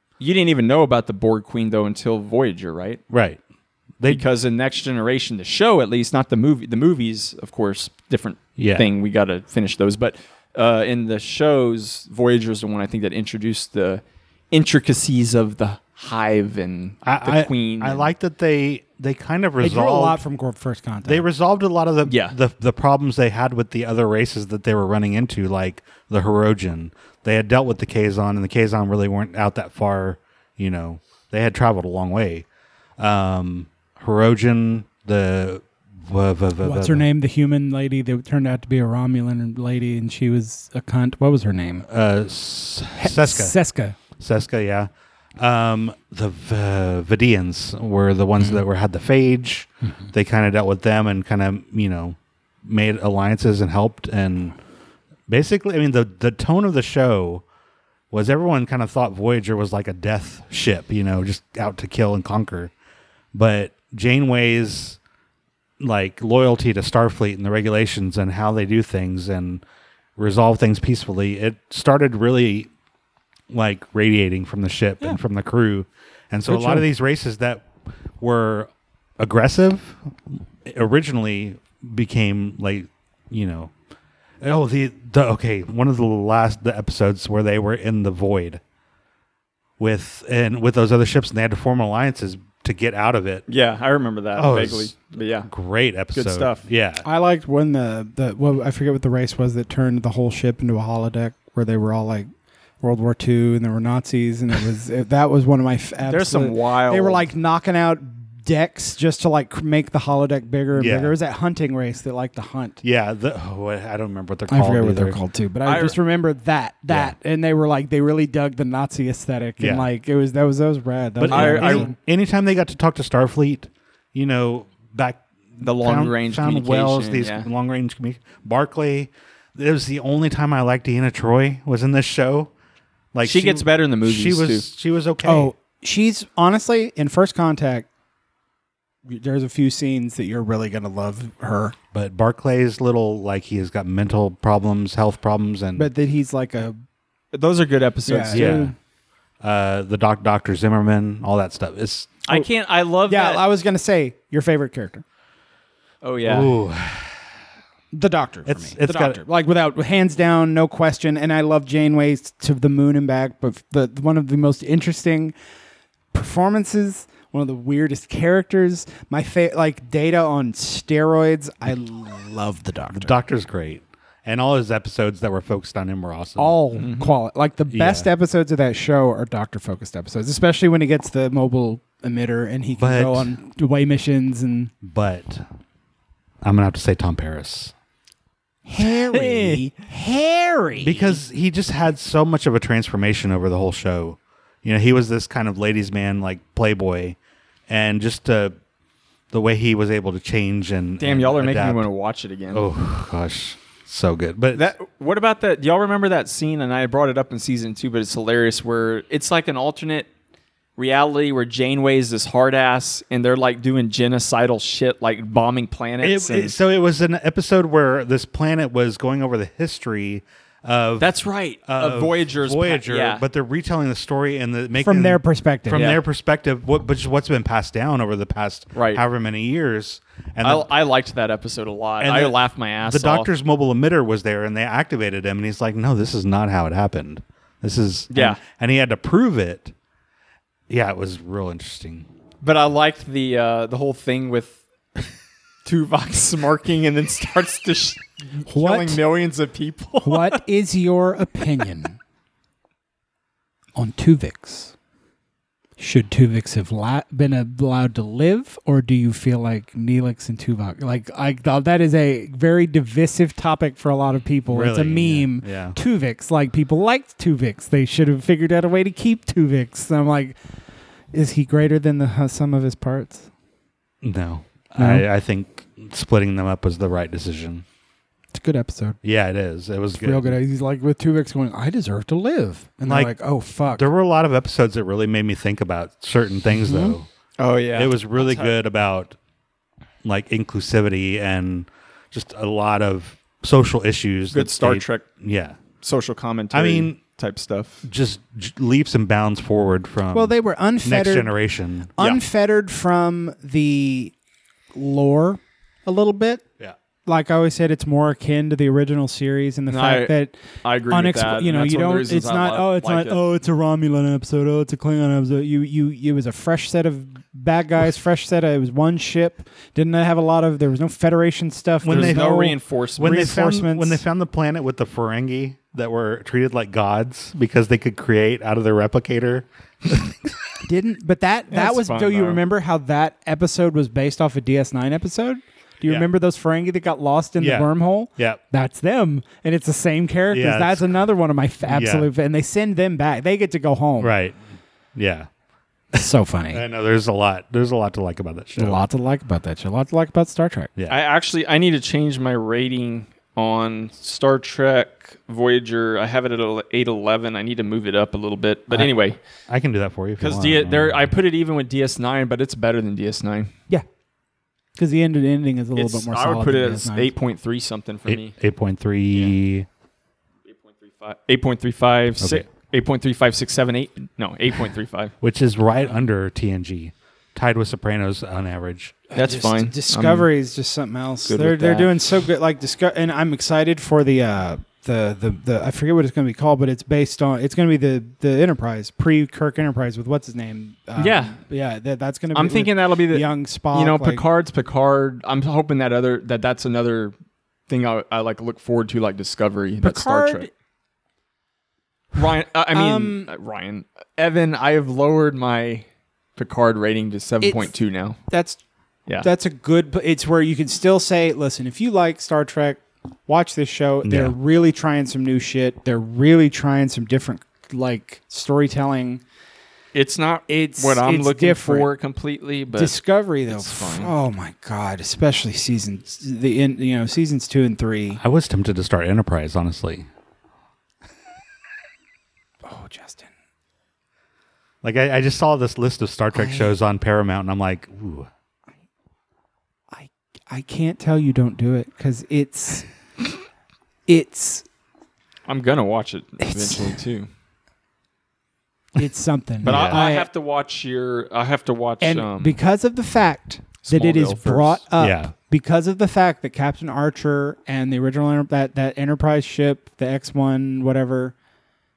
you didn't even know about the Borg Queen though until Voyager, right? right. because in Next Generation, the show at least, not the movie. The movies, of course, different Yeah. thing. We got to finish those. But uh, in the shows, Voyager is the one I think that introduced the intricacies of the hive and the I, queen. I, I and- like that they they kind of They resolved drew a lot from Corp First Contact. They resolved a lot of the, Yeah. the the problems they had with the other races that they were running into, like the Hirogen. They had dealt with the Kazon, and the Kazon really weren't out that far. You know, they had traveled a long way. Um, Hirogen, the wha- wha- wha- What's wha- her name? The human lady that turned out to be a Romulan lady, and she was a cunt. What was her name? Uh, S- Seska. Seska. Seska, yeah. Um, the v- Vidians were the ones that were had the phage. They kind of dealt with them and kind of you know made alliances and helped. And basically, I mean the the tone of the show was everyone kind of thought Voyager was like a death ship, you know, just out to kill and conquer. But Janeway's like loyalty to Starfleet and the regulations and how they do things and resolve things peacefully. It started really like radiating from the ship and from the crew. And so Good a lot show. of these races that were aggressive originally became like, you know, Oh, the, the okay. One of the last the episodes where they were in the void with and with those other ships, and they had to form alliances to get out of it. Yeah, I remember that Oh, it vaguely. was But yeah, great episode. Good stuff. Yeah, I liked when the the well, I forget what the race was that turned the whole ship into a holodeck where they were all like World War II and there were Nazis and it was it, that was one of my f- There's some absolute- wild- They were like knocking out decks just to like make the holodeck bigger and Yeah. bigger. It was that hunting race that liked to hunt. yeah. The, oh, I don't remember what they're I called. forget what they're either. called too, but I, just remember that that and they were like they really dug the Nazi aesthetic Yeah. and like it was that was that was rad. That But was I, amazing. any- anytime they got to talk to Starfleet, you know, back the long range found Wells, communication, these yeah. long range commu- Barclay. It was the only time I liked Deanna Troy was in this show. Like She gets better in the movies, She was too. she was okay. Oh, she's honestly in First Contact. There's a few scenes that you're really gonna love her, but Barclay's little like he has got mental problems, health problems, and but that he's like a Those are good episodes. Yeah. too. yeah, uh, the doc Doctor Zimmerman, all that stuff. It's I can't. I love yeah. that. I was gonna say your favorite character, oh yeah. Ooh. the Doctor. For It's- me, it's the got- Doctor, like without hands down, no question. And I love Janeway to the moon and back, but the one of the most interesting performances. One of the weirdest characters. My favorite, like Data on steroids. I love the Doctor. The Doctor's great, and all his episodes that were focused on him were awesome. all quality. Like the best episodes of that show are doctor focused episodes, especially when he gets the mobile emitter and he can But- go on away missions and but I'm gonna have to say Tom Paris. Harry, Harry. because he just had so much of a transformation over the whole show. You know, he was this kind of ladies' man, like playboy, and just uh, the way he was able to change and Damn, and y'all are making me adapt. want to watch it again. Oh gosh, so good. But That Uh, what about that? Do y'all remember that scene? And I brought it up in season two, but it's hilarious. Where it's like an alternate reality where Janeway is this hard ass, and they're like doing genocidal shit, like bombing planets. it, and- it- so it was an episode where this planet was going over the history of that's right, of uh, Voyager's pa- Voyager, yeah. but they're retelling the story and the making From their perspective. From Yeah. their perspective, what but just what's been passed down over the past Right. however many years. And I, the- I liked that episode a lot. And I the- laughed my ass. the off. doctor's mobile emitter was there and they activated him and he's like no this is not how it happened this is Yeah. and, and he had to prove it yeah it was real interesting But I liked the uh, the whole thing with Tuvok smirking and then starts to sh- killing millions of people. what is your opinion on Tuvix? Should Tuvix have la- been allowed to live, or do you feel like Neelix and Tuvok? Like, I, that is a very divisive topic for a lot of people. it's a Really? Yeah. meme. Yeah. Tuvix, like people liked Tuvix. They should have figured out a way to keep Tuvix. And I'm like, is he greater than the hu- sum of his parts? no, No? I, I think splitting them up was the right decision It's a good episode. yeah it is it was It's good. real good. He's like with Tuvix going, I deserve to live, and they're like, oh fuck. there were a lot of episodes that really made me think about certain things though Oh yeah, it was really good about like inclusivity and just a lot of social issues Good that Star they- Trek yeah social commentary. I mean, type stuff. just j- leaps and bounds forward from Well, they were unfettered. next generation Unfettered from the lore a little bit. Yeah. Like I always said, it's more akin to the original series and the No, fact I- that I agree with unexpl- that, You and know, that's you one of the don't. reasons It's I not. lo- oh, it's like not. it. Oh, it's a Romulan episode. Oh, it's a Klingon episode. You, you, it was a fresh set of bad guys. fresh set. Of, it was one ship. Didn't have a lot of. There was no Federation stuff. When there they- was no, no reinforcement. when they found reinforcements. when they found the planet with the Ferengi that were treated like gods because they could create out of their replicator. didn't but that that That's was fun, do you though. remember how that episode was based off a ds9 episode do you Yeah. remember those ferengi that got lost in Yeah. the wormhole Yeah. that's them and it's the same characters Yeah, that's it's- another one of my f- absolute fa- and they send them back they get to go home Right. Yeah. so funny I know there's a lot there's a lot to like about that a Oh, show. lot to like about that show a lot to like about star trek Yeah. I actually I need to change my rating on Star Trek Voyager. I have it at eight eleven. I need to move it up a little bit. But I- anyway, I can do that for you if you because want. D- there I put it even with DS nine, but it's better than DS nine. yeah because the end ending is a little bit more I solid would put than it as DS9. eight point three something for me. 8.3 Eight point three five Okay. six. Eight point three five six seven eight. No, eight point three five. which is right under TNG. tied with Sopranos on average. That's Just fine. Discovery is just something else. good They're with they're that. doing so good. Like disco- and I'm excited for the uh the the the I forget what it's going to be called, but it's based on it's going to be the the Enterprise pre Kirk Enterprise with what's his name. Um, Yeah. yeah. That, that's going to. be I'm with thinking that'll be the young Spock. You know, like- Picard's Picard. I'm hoping that other that that's another thing I, I like look forward to, like Discovery. That's Star Picard- Trek. Ryan, uh, I Um, mean uh, Ryan, Evan. I have lowered my Picard rating to seven point two now. That's Yeah. That's a good. p- It's where you can still say, listen, if you like Star Trek, watch this show. They're Yeah. really trying some new shit. They're really trying some different like storytelling. It's not it's what I'm it's looking different. for completely, but Discovery though, it's fine. oh my god, especially seasons the in, you know seasons two and three. I was tempted to start Enterprise, honestly. Oh, Justin, Like I, I just saw this list of Star Trek shows on Paramount, and I'm like, ooh, I can't tell you don't do it because it's it's I'm gonna watch it eventually too. it's something. But I, I I- have to watch your. I have to watch. and um, because of the fact that it is Smallville first. brought up Yeah. because of the fact that captain archer and the original enter- that that enterprise ship the x1 whatever